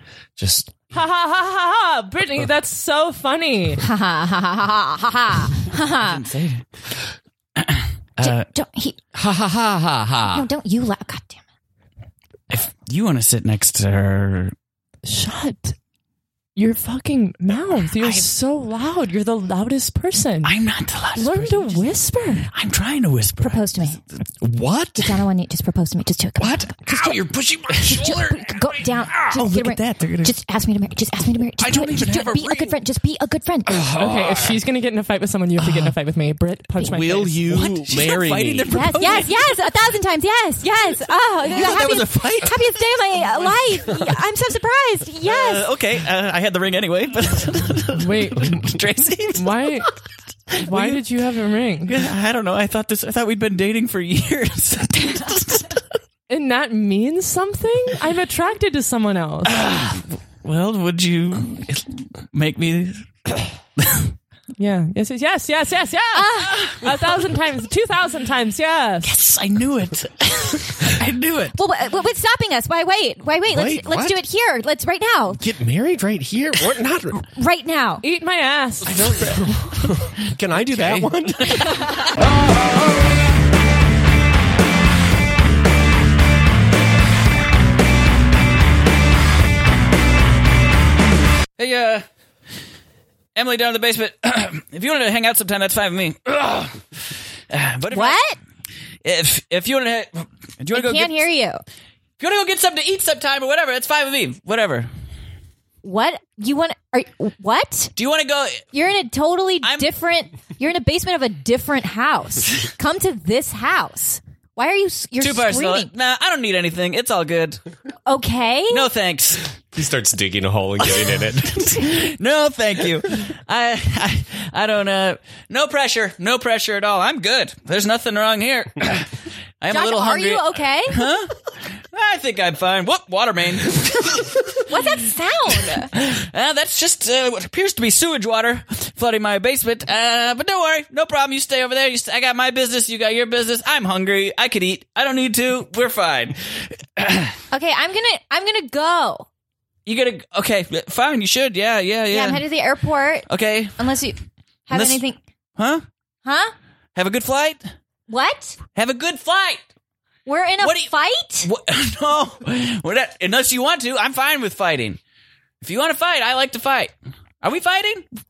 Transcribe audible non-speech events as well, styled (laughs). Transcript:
Just Ha ha ha ha ha! Brittany, that's so funny. ha ha ha ha ha ha. Say it. ha. Don't he? Uh, ha ha ha ha ha. No, don't you laugh. God damn it. If you want to sit next to her, Shut your fucking mouth. You're so loud. You're the loudest person. I'm not the loudest Learn person. to whisper. I'm trying to whisper. Propose to me. What? Down on one knee. Just propose to me. Just do it. Come on, What? come on. Ow, you're pushing (laughs) my Just do shoulder. it. Go down. Just Oh, look get a at ring. that. They're gonna- Just ask me to marry. Just ask me to marry. Just I do don't it. even Just do have it. a Be a ring. good friend. Just be a good friend. Oh, Okay, if she's gonna get in a fight with someone, you have to get in a Uh, fight with me. Britt, punch my Will face. you She's not marry fighting me? the Yes, yes, yes, a thousand times. Yes, yes. Oh, you thought that was a fight? Oh Happiest day of (laughs) my uh, life. I'm so surprised. Yes. Uh, okay, uh, I had the ring anyway, but (laughs) Wait, Tracy, why? Why did you have a ring? I don't know. I thought this. I thought we'd been dating for (laughs) years. And that means something. I'm attracted to someone else. well, would you make me? Yeah. Yes. Yes. Yes. Yes. Yes. yes. a thousand times. Two thousand times. Ah. Yes. Yes, I knew it. (laughs) I knew it. Well, wh- wh- what's stopping us? Why wait? Why wait? Wait, Let's let's what? do it here. Let's right now. Get married right here? Or not? Right now. Eat my ass. Can I do that one? (laughs) Hey, uh, Emily down in the basement. (clears throat) if you wanted to hang out sometime, that's fine with me. Ugh. Uh, but if What? If if you want to, do you I want to go? can't Get, hear you. If you want to go get something to eat sometime or whatever, that's fine with me. Whatever. What you want? Are what? Do you want to go? You're in a totally I'm- different. You're in a basement of a different house. (laughs) Come to this house. Why are you? s- You're Too personal. screaming. Nah, I don't need anything. It's all good. Okay. No thanks. He starts digging a hole and getting in it. (laughs) No, thank you. I, I I don't uh no pressure, no pressure at all. I'm good. There's nothing wrong here. (coughs) (coughs) I'm Josh, a little are hungry. you okay? I think I'm fine. Whoop, water (laughs) main. What's that sound? (laughs) uh, that's just uh, what appears to be sewage water flooding my basement. Uh, but don't worry, no problem. You stay over there. You st- I got my business. You got your business. I'm hungry. I could eat. I don't need to. We're fine. Okay, I'm gonna I'm gonna go. You gonna okay? Fine. You should. Yeah, yeah, Yeah, yeah. I'm headed to the airport. okay, Unless you have Unless- anything, huh? huh? Have a good flight. What? Have a good flight. We're in a What do you- fight? What? (laughs) No, We're not- unless you want to. I'm fine with fighting. If you want to fight, I like to fight. Are we fighting?